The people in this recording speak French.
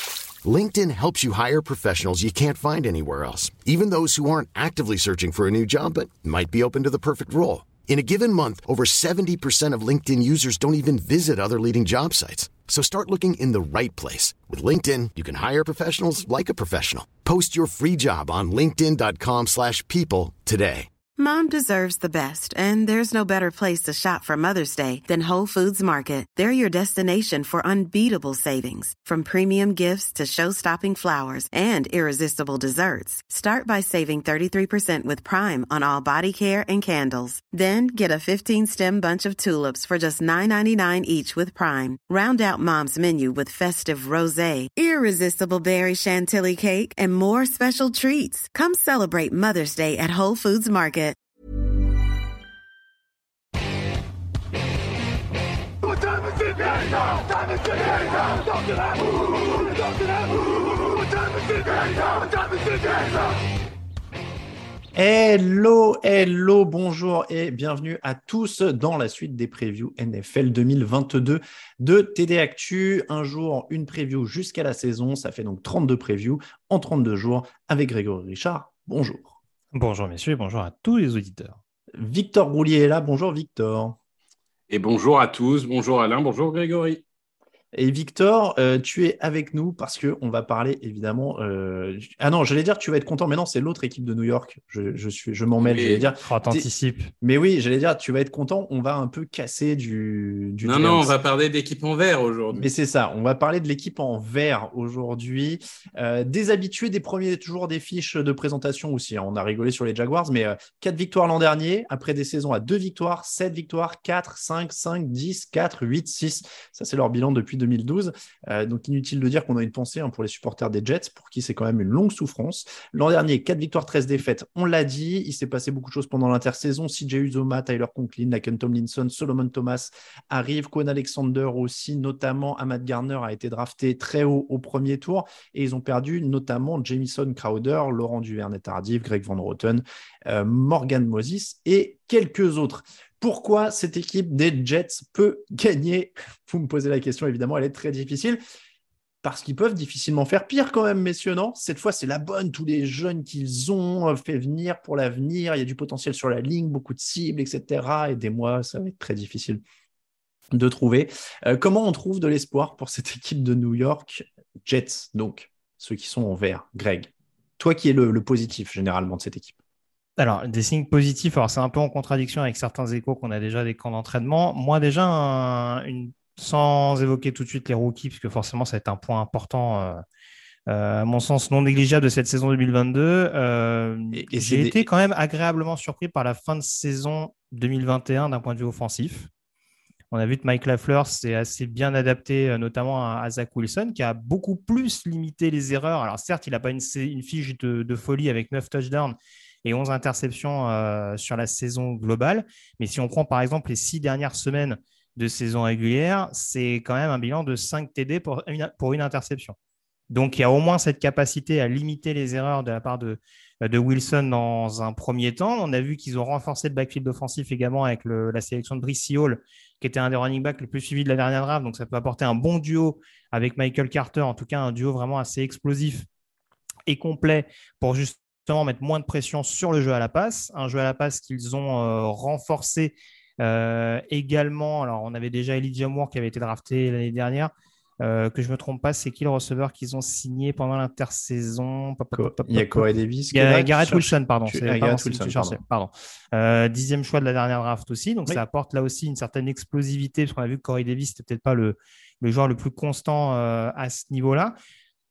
LinkedIn helps you hire professionals you can't find anywhere else, even those who aren't actively searching for a new job but might be open to the perfect role. In a given month, over 70% of LinkedIn users don't even visit other leading job sites. So start looking in the right place. With LinkedIn, you can hire professionals like a professional. Post your free job on linkedin.com slash people today. Mom deserves the best, and there's no better place to shop for Mother's Day than Whole Foods Market. They're your destination for unbeatable savings, from premium gifts to show-stopping flowers and irresistible desserts. Start by saving 33% with Prime on all body care and candles. Then get a 15-stem bunch of tulips for just $9.99 each with Prime. Round out Mom's menu with festive rosé, irresistible berry chantilly cake, and more special treats. Come celebrate Mother's Day at Whole Foods Market. Hello, hello, bonjour et bienvenue à tous dans la suite des previews NFL 2022 de TD Actu. Un jour, une preview jusqu'à la saison. Ça fait donc 32 previews en 32 jours avec Grégory Richard. Bonjour. Bonjour messieurs, bonjour à tous les auditeurs. Victor Roulier est là. Bonjour Victor. Et bonjour à tous, bonjour Alain, bonjour Grégory. Et Victor, euh, tu es avec nous parce que on va parler évidemment. euh, Ah non, j'allais dire tu vas être content, mais non, c'est l'autre équipe de New York. Je, je suis, je m'en mêle. Oui. J'allais dire. Oh, t'anticipes. Mais oui, j'allais dire tu vas être content. On va un peu casser du. du Non, non, on va parler d'équipe en vert aujourd'hui. Mais c'est ça, on va parler de l'équipe en vert aujourd'hui. Euh, des habitués des premiers toujours des fiches de présentation aussi. hein. On a rigolé sur les Jaguars, mais 4 victoires l'an dernier, après des saisons à 2 victoires, 7 victoires, 4, 5, 5, 10, 4, 8, 6. Ça, c'est leur bilan depuis 2012. Euh, donc inutile de dire qu'on a une pensée hein, pour les supporters des Jets, pour qui c'est quand même une longue souffrance. L'an dernier, 4 victoires, 13 défaites, on l'a dit. Il s'est passé beaucoup de choses pendant l'intersaison. CJ Uzoma, Tyler Conklin, Laken Tomlinson, Solomon Thomas arrivent. Cohen Alexander aussi, notamment. Ahmad Garner a été drafté très haut au premier tour. Et ils ont perdu notamment Jamison Crowder, Laurent Duvernay-Tardif, Greg Van Roten, euh, Morgan Moses et quelques autres. Pourquoi cette équipe des Jets peut gagner Vous me posez la question, évidemment, elle est très difficile. Parce qu'ils peuvent difficilement faire pire quand même, messieurs, non? Cette fois, c'est la bonne. Tous les jeunes qu'ils ont euh, fait venir pour l'avenir, il y a du potentiel sur la ligne, beaucoup de cibles, etc. Aidez-moi, ça va être très difficile de trouver. Euh, comment on trouve de l'espoir pour cette équipe de New York Jets, donc, ceux qui sont en vert? Greg, toi qui es le, le positif généralement de cette équipe. Alors, des signes positifs, alors c'est un peu en contradiction avec certains échos qu'on a déjà des camps d'entraînement. Moi, déjà, un- une, sans évoquer tout de suite les rookies, puisque forcément, ça va être un point important, euh, euh, à mon sens, non négligeable de cette saison 2022. euh, J'ai des- été quand même agréablement surpris par la fin de saison 2021 d'un point de vue offensif. On a vu que Mike Lafleur s'est assez bien adapté, notamment à, Zach Wilson, qui a beaucoup plus limité les erreurs. Alors certes, il n'a pas une fiche de, de folie avec 9 touchdowns et 11 interceptions euh, sur la saison globale. Mais si on prend par exemple les six dernières semaines de saison régulière, c'est quand même un bilan de 5 TD pour une, interception. Donc il y a au moins cette capacité à limiter les erreurs de la part de, Wilson dans un premier temps. On a vu qu'ils ont renforcé le backfield offensif également avec le- la sélection de Brice Hall, qui était un des running backs les plus suivis de la dernière draft. Donc ça peut apporter un bon duo avec Michael Carter, en tout cas un duo vraiment assez explosif et complet pour justement mettre moins de pression sur le jeu à la passe. Un jeu à la passe qu'ils ont euh, renforcé euh, également. Alors on avait déjà Elijah Moore qui avait été drafté l'année dernière. Euh, que je me trompe pas, c'est qui le receveur qu'ils ont signé pendant l'intersaison? Il y a. Corey Davis. Il y a Garrett Wilson, pardon. tu- ah, Garrett Wilson. Euh, dixième choix de la dernière draft aussi, donc Oui. ça apporte là aussi une certaine explosivité, parce qu'on a vu que Corey Davis n'était peut-être pas le, le joueur le plus constant euh, à ce niveau-là.